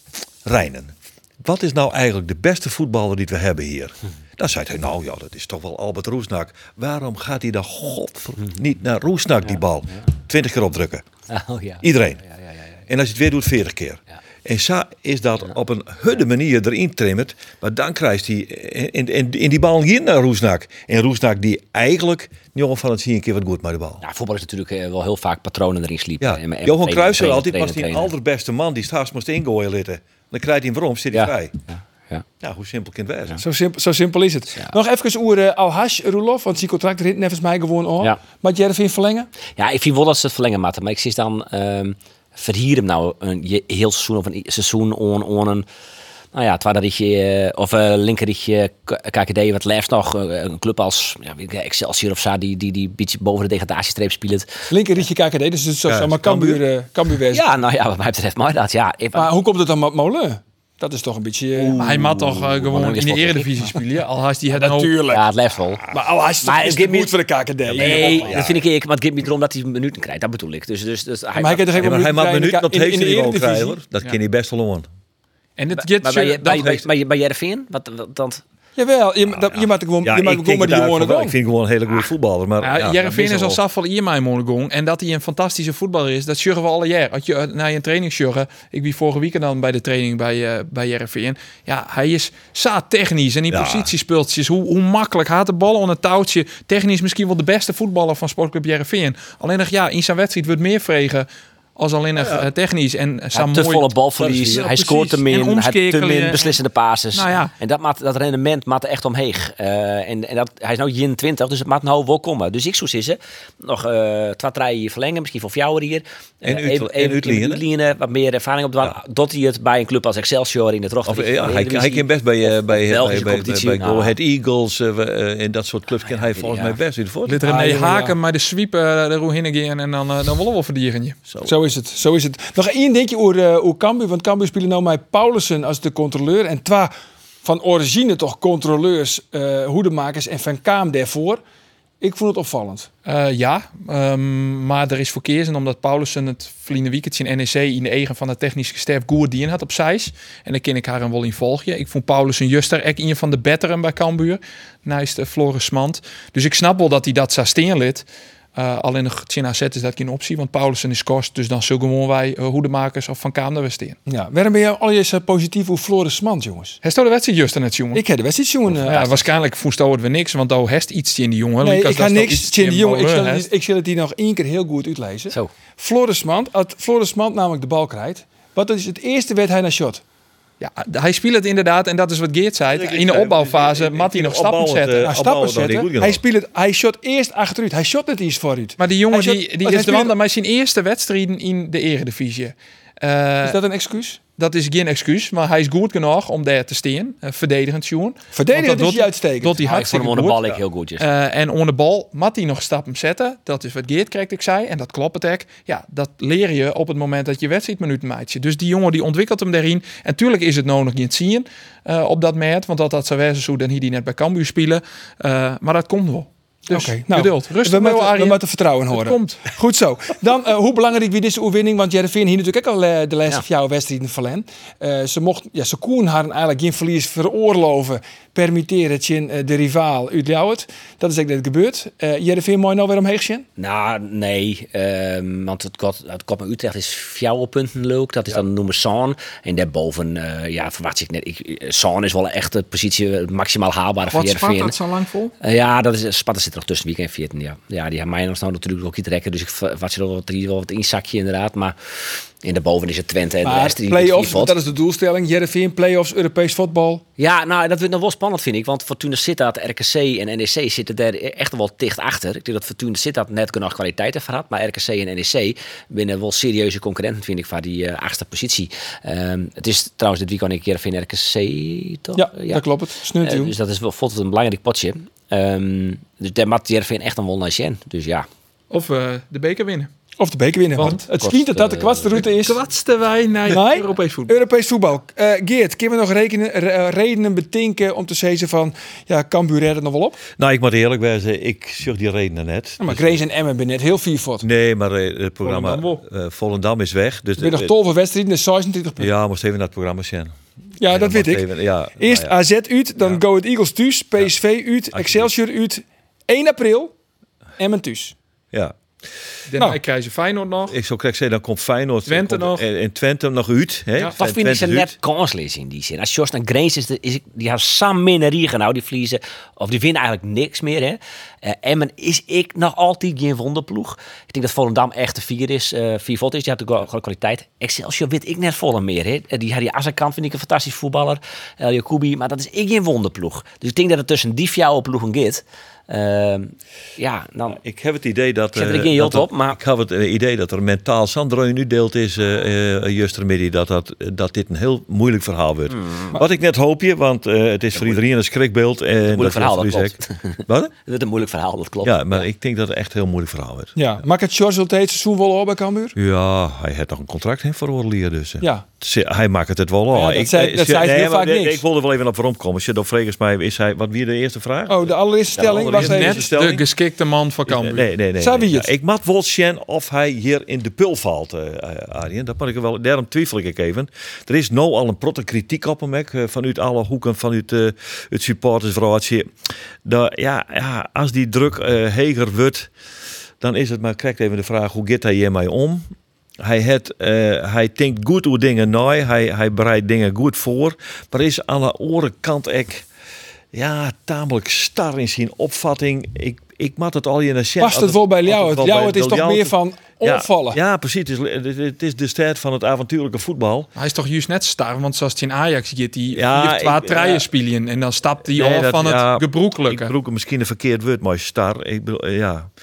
Rijnen. Wat is nou eigenlijk de beste voetballer die we hebben hier? Dan zei hij, nou ja, dat is toch wel Albert Roesnak. Waarom gaat hij dan god niet naar Roesnak die bal? Twintig keer opdrukken. Oh ja. Iedereen. En als je het weer doet, 40 keer. En zo is dat op een hudde manier erin trimmerd. Maar dan krijgt hij in, in, in die bal hier naar Roesnak. En Roesnak die eigenlijk, jongen van het zie een keer wat goed met de bal. Ja, voetbal is natuurlijk eh, wel heel vaak patronen erin sliepen. Ja, En- en Johan trainen, altijd was die allerbeste man die straks moest ingooien litten. Dan krijgt hij hem waarom, zit hij Ja. vrij. Ja, ja. Ja, hoe simpel kan het wezen? zo simpel, zo simpel is het. Ja. Nog even over uh, Al-Hash, Roelof, want zijn contract rit nevens mij gewoon al. Ja. Maar Jereveen verlengen? Ja, ik vind wel dat ze het verlengen moeten. Maar ik zie dan... ehm verhier hem nou een heel seizoen of een seizoen on, on een... Nou ja, het tweede eh, of uh, linkerritje K- KKD, wat liefst nog eh, een club als ja, Excelsior of zo, die, die, die een beetje boven de degradatiestreep speelt. Linker Rietje KKD, dus het is zo, Ja, maar Cambuur, Cambuur. Ja, nou ja, wat mij betreft mooi dat. Ja, ik- Maar hoe komt het dan met Molen? Dat is toch een beetje... eh, Maar hij mag toch eh, gewoon in de eredivisie spelen. Al had hij het Natuurlijk. ja, het leeft wel. Maar toch Maar is het geeft goed voor de KKD? Nee, dat vind ik ik. Maar het gaat niet erom dat hij minuten krijgt. Dat bedoel ik. Dus, dus, dus hij, Maar hij Ja, maar hij maakt minuten dat in de- hij in Eredivisie? krijgen hoor. Dat kan hij best wel aan. En het Maar gaat bij, Jereveen? Wat, wat, dat, Jawel, je, dat, je maakt gewoon, Ja, je maakt ik, gewoon met die het gewoon. ik vind hem gewoon een hele goede voetballer. Maar, Ja, ja, is al wel- zoveel iemand Monegong. En dat hij een fantastische voetballer is, dat zeggen we alle jaar. Als je eh, naar je training sjuggen, ik wie vorige week dan bij de training bij, eh bij Jereveen. Ja, hij is za technisch en die Ja. positiespeeltjes. Hoe, hoe makkelijk had de bal on een touwtje. Technisch misschien wel de beste voetballer van Sportclub Jereveen. Alleen nog, ja, in zijn wedstrijd wordt meer vregen als alleen nog eh, technisch. En Ja, Sam te mooi- volle balverlies. Ja, hij scoort te En min. Hij te min beslissende passes. Nou ja. En dat, maakt, dat rendement maakt echt omheen. Eh, en, en dat, hij is nu 21, dus het maakt nou wel komen. Dus ik zou zeggen, nog eh twee, drie jaar verlengen. Misschien voor jou hier. En Eh, even- en uitlenen, Wat meer ervaring op de Ja. Dat hij het bij een club als Excelsior in het ja, hij, hij kan best bij, eh, bij, bij, Belgische bij, bij, competitie. bij Go Nou. Ahead Eagles eh, we- eh, en dat soort clubs kan hij volgens ja. mij best in de voort. Lid René Ah, ja, ja. Haken, maar de sweep uh, de Roe gaan en dan, eh, dan willen we verdienen je. Zo is het, zo is het. Nog één dingetje over, uh, over Cambuur, want Cambuur spelen nou met Paulussen als de controleur en twa van origine toch controleurs, eh hoedemakers en Van Kaam daarvoor. Ik vond het opvallend. Eh, ja, ehm, maar er is voor keersen omdat Paulussen het verleden weekend in NEC in de eigen van de technische staf goed dien had op zijs. En daar ken ik haar een wel volgje. Ik vond Paulussen juist daar echt een van de betteren bij Cambuur. Naast uh, Floris Mand. Dus ik snap wel dat hij dat zou. Uh, alleen nog Chin AZ is dat geen optie, want Paulussen is kost. Dus dan zullen wij uh, hoedemakers of Van Kaam daar weer steen. Ja, waarom ben je allereerst uh, positief over Floris Mand, jongens? Hij stond de wedstrijd juist aan het jongen. Ik heb de wedstrijd jongen. Uh, ja, waarschijnlijk voest het weer niks, want daar heeft iets in die jongen. Nee, Lucas, ik ga niks. Tjen die in jongen, ik zal, het, ik zal het hier nog één keer heel goed uitlezen. Zo. Floris Mand, als Floris Mand namelijk de bal krijgt, wat is het eerste werd hij naar shot? Ja, hij speelt het inderdaad, en dat is wat Geert zei. In de opbouwfase ik- ik- mag hij nog stappen zetten. eh, Nou, stappen zetten. Hij, speelt het, hij shot eerst achteruit. Hij shot het iets vooruit. Maar die jongen Hij die, is de wanda met zijn eerste wedstrijden in de eredivisie. Eh, Is dat een excuus? dat is geen excuus, maar hij is goed genoeg om daar te staan. Uh, verdedigend jongen. Verdedigend is hij uitstekend. Doet hij Ja, ik vond hartstikke hem onder goed. de bal ik heel goed. Eh, en onder de bal moet hij nog stappen zetten. Dat is wat Geert krijgt, ik zei. En dat klopt het ook. Ja, dat leer je op het moment dat je wedstrijdminuten maakt. Dus die jongen die ontwikkelt hem daarin. En tuurlijk is het nog niet zien eh, op dat moment. Want dat dat zou wezen zo, dan hier die net bij Cambuur spelen. Eh, maar dat komt wel. Dus Oké, nou, geduld. Rustig we maar, moeten, we Arjen. moeten vertrouwen Het horen. komt. Goed zo. Dan, eh, hoe belangrijk wie deze oefening? Want Jereveen hier natuurlijk ook al eh, de laatste Ja. vier jaar wedstrijden verlen. Eh ze mocht, ja, ze koen haar eigenlijk geen verlies veroorloven, permitteren eh, de rivaal uit Ljouwert. Dat is eigenlijk net gebeurd. Uh, Jereveen mooi nou weer omheen zien? Nou, nee. ehm, want het kot, het kot met Utrecht is vier punten leuk. Dat is dan noemen San. En daarboven, eh ja, verwacht ik net. Ik, San is wel echt de positie maximaal haalbare voor Wat spat Heerenveen. dat zo lang vol? Ja, dat is, Sparta zit er nog tussen weekend en 14. Ja, ja die hebben mij nog nou natuurlijk ook niet trekken. Dus ik je er wel wat, wel wat inzakje inderdaad. Maar in de boven is het Twente en de rest die play-offs, die want dat is de doelstelling. Jereveen, play-offs, Europees voetbal. Ja, nou, dat wordt nog wel spannend, vind ik. Want Fortuna Sittard, RKC en NEC zitten daar echt wel dicht achter. Ik denk dat Fortuna Sittard net genoeg kwaliteit heeft gehad. Maar RKC en NEC binnen wel serieuze concurrenten, vind ik, voor die uh, achtste positie. Um, het is trouwens dit weekend een keer van RKC, toch? Ja, dat klopt het. Uh, dus dat is wel volgens een belangrijk potje. Um, dus daar maakt Jervin echt een Sjen. Dus ja. Of uh, de beker winnen. Of de beker winnen. Want, het schijnt dat dat de kwatste route is. De kwatste wij naar nee? Europees voetbal. Europees voetbal. Uh, Geert, kunnen we nog rekenen, uh, redenen betinken om te zeggen van... Ja, Cambuur redden nog wel op? Nou, ik moet eerlijk zijn, ik zoek die redenen net. Ja, maar dus Grace en Emmen ben net heel vier fot. Nee, maar uh, het programma Volendam, uh, Volendam is weg. Dus er zijn nog 12 wedstrijden, dus 26 punten. Ja, moest even naar het programma zien. Ja, ja dat weet ik. Even, ja, Eerst nou ja. AZ uit, dan ja. Go Ahead Eagles thuis, PSV uit, Excelsior uit. 1 april, Emmen thuis. Ja. Dan nou, krijg je Feyenoord nog. Ik zou zeggen, dan komt Feyenoord. Twente komt, nog. En, en, Twente nog uit. Hè? Ja, dat vind ik ze net kansloos in die zin. Als Jos naar Grains is, is die hebben samen minder nou die verliezen. Of die winnen eigenlijk niks meer. Hè? Uh, Emmen is ik nog altijd geen wonderploeg. Ik denk dat Volendam echt de vier is. Uh, vier volt is, die had ook wel kwaliteit. Excelsior weet ik net volle meer. Hè? Die had die Azarkant vind ik een fantastisch voetballer. El Jacobi, maar dat is ik geen wonderploeg. Dus ik denk dat het tussen die vier ploegen gaat. Uh, ja, dan... Ik heb het idee dat... Ik er uh, op, maar... Ik heb het uh, idee dat er mentaal Sandro nu deelt is, uh, Justermiddag, dat, dat, dat dit een heel moeilijk verhaal wordt. Hmm. Wat ik net hoop je, want het is voor iedereen een schrikbeeld. En moeilijk dat verhaal, dat klopt. Wat? Het is een moeilijk verhaal, dat klopt. Ja, maar ik denk dat het echt een heel moeilijk verhaal wordt. Ja, maakt het George het seizoen wel op bij Cambuur? Ja, hij heeft nog een contract hè, voor Orlier dus. Ja. Ze- hij maakt het wel al. Ja, dat zei- dat zei hij heel vaak ik- niks. Ik wilde wel even op waarom komen. Als je dan vrees mij, is hij, wat wie de eerste vraag? Oh, de allereerste stelling allereerste deze. net- stelling? de geschikte man van Cambuur. Nee, nee, nee. Nee. Ja, ik mat wel zien of hij hier in de pul valt, eh Arjen. Dat moet ik wel. Daarom twijfel ik even. Er is nou al een protte kritiek op hem, hè, vanuit alle hoeken, vanuit eh, het supportersverhaaltje. Dat, ja, ja, als die druk eh heger wordt, dan is het maar krijgt even de vraag hoe gaat hij hiermee om? Hij, het, eh, hij denkt goed hoe dingen na, hij, hij bereidt dingen goed voor, maar is aan de andere kant ook ja, tamelijk star in zijn opvatting. Ik, ik mat het al je naar Past het wel bij jou? Het jou het is toch meer van onvallen. Ja, precies. Het is, het- is de strijd van het avontuurlijke voetbal. Hij is toch juist net star, want zoals hij in Ajax gaat, die Ja, vier, twee treien ja. spelen en dan stapt hij Nee, al dat- van het ja, gebroekelijke. Ik broek misschien een verkeerd woord, maar star. Ik bedoel, eh, ja.